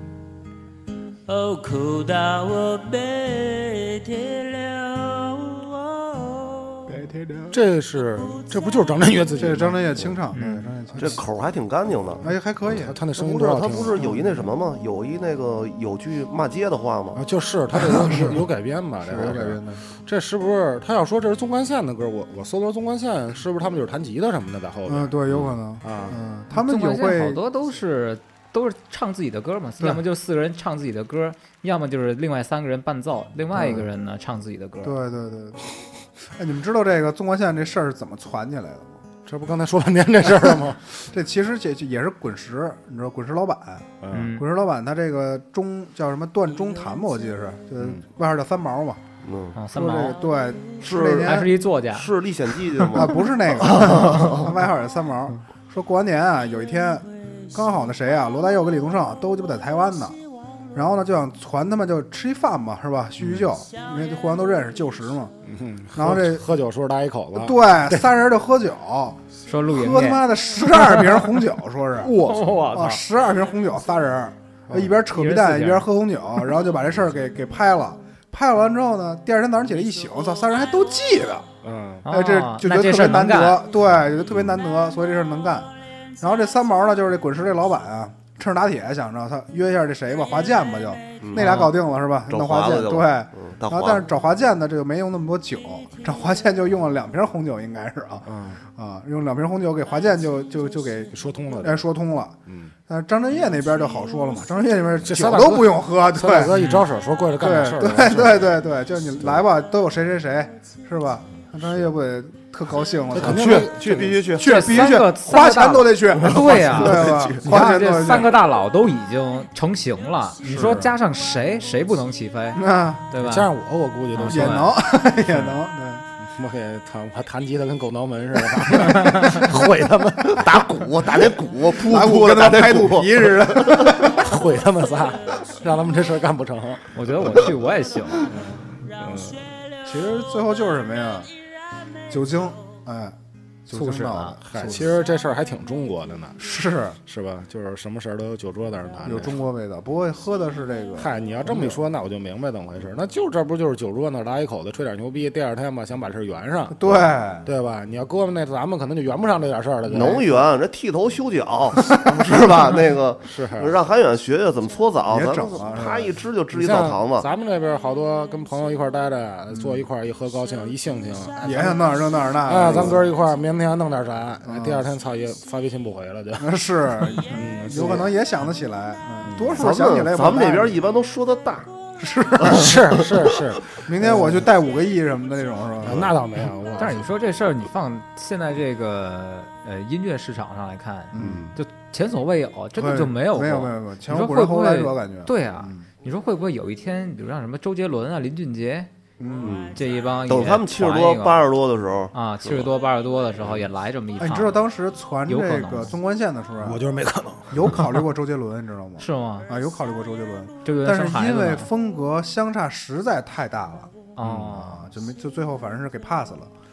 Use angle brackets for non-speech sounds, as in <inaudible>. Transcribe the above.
哦，哭到我鼻涕流。这是这不就是张震岳自己这吗？嗯是张震岳清唱，对，张震岳清这口儿还挺干净的。唱，哎，还可以，他他那声不音是多少他听？啊不是有一那什么吗？有一那个有句骂街的话吗啊，？就是他这个是有改编 <laughs> 吧？哎这个有改编的，这是不是他要说这是纵贯线的歌？我我搜的是纵贯线，是不是他们就是弹吉他什么的在后嗯，边？对，有可能，啊嗯，他们纵有贯线好会，多都是都是唱自己的歌嘛，对要么就四个人唱自己的歌，要么就是另外三个人伴奏，另外一个人呢唱自己的歌。对对对。对哎，你们知道这个纵贯线这事儿是怎么传起来的吗？这不刚才说半天这事儿了吗？这其实也也是滚石，你知道滚石老板，嗯，滚石老板他这个中叫什么段中谈吧，我记得是，就是外号叫三毛嘛。嗯，嗯啊，三说这毛个对，是那还是年一作家，是《历险 <laughs> 记》的啊，吗？不是那个，他外号也是三毛。说过完年啊，有一天刚好那谁啊，罗大佑跟李宗盛都鸡巴在台湾呢，然后呢就想传他们就吃一饭嘛，是吧？叙叙旧，嗯因为互相都认识，旧时嘛。然后这嗯喝酒时候搭一口子， <laughs> 对三人就喝酒，说录音喝他妈的十二瓶红 <laughs> 酒，说是我啊，操，嗯十二瓶红酒，仨人儿，一边扯皮一人四蛋瓶一边喝红酒，然后就把这事儿给给拍了。拍了完之后呢，第二天早上起来一醒，操，仨人还都记得，嗯，哎，这啊就觉那得这特别事儿难能干。得，对，觉得特别难得，所以这事儿能干。然后这三毛呢，就是这滚石这老板啊，趁着打铁想着他约一下这谁吧，华健吧就，那俩搞定了是吧？嗯找弄华华健子去了对，嗯大然华后但是找华健呢，这个没用那么多酒，找华健就用了两瓶红酒，应该是啊，嗯啊，用两瓶红酒给华健就就就给说通了哎这。说通了。嗯，但是张震岳那边就好说了嘛，张震岳那边这酒三大都哥不用喝，三大对，哥一招手说过来干点事儿，对完事儿对对对，就是你来吧，都有谁谁谁，是吧？那张越不得特高兴了？他肯定去去必须去，去必须三去个，花钱都得去。 <laughs> 对呀、对吧？你花 <laughs> 钱看都这得三去。个大佬都已经成型了，你说加上谁，谁不能起飞， <laughs> 啊，对吧？啊加上我，我估啊计都也行。能 <laughs> 也能，我给弹，我弹吉他跟狗挠门似的， <laughs> 毁他们， <laughs> 打鼓，打那鼓，对，噗打噗鼓的跟打他那拍鼓肚， <laughs> 皮似的。 <laughs> 毁他们仨，让他们这事儿干不成。我觉得我去我也 <laughs> 行，嗯其实最后就是什么呀？酒精，哎，酒精闹的促嗨，促其实这事儿还挺中国的呢，是是吧？就是什么事儿都有酒桌在那儿谈。有中。国味道，不过喝的是这个。嗨，你要这么一说，那我就明白怎么回事儿。那就这不就是酒桌那儿拉一口子，吹点牛逼，第二天吧想把事儿圆上，对，对吧？你要搁我们那，咱们可能就圆不上这点事儿了。就能圆，这剃头修 <laughs> 脚是吧？那个是啊让韩远学学怎么搓澡，别咱整了啪一支就支你一像澡堂子。咱们这边好多跟朋友一块儿待着，坐一块儿一喝高兴一兴情，哎嗯也想那儿这那儿那嗯哎，儿的咱哥儿一块儿明天弄点啥，第二天操也发微信不回了就。 <laughs> <laughs> 是，嗯有可能也想得起来，嗯多数咱想起来们也不咱们这赖边一般都说的大， <laughs> 是是是，明天我去带五个亿什么的啊那种 <laughs> 是吧？哎那倒没有。我但是你说这事儿，你放现在这个呃音乐市场上来看，嗯，就前所未有，真的就没有没没有没有没有，前你无古说会人不后无来者会？感觉。对啊，嗯你说会不会有一天，比如像什么周杰伦啊、林俊杰嗯，这一帮也等他们七十多传一、个八十多的时候，啊，七十多、八十多的时候也来这么一哎，趟，你知道当时传这啊有可个能纵贯线的时候啊，我就是没可能。有考虑过周杰伦，你知道吗？ <laughs> 是吗？啊，有考虑过周杰伦，周杰伦但生是孩因子为了风格相差实在太大了哦，啊，就没就最后反正是给 pass 了。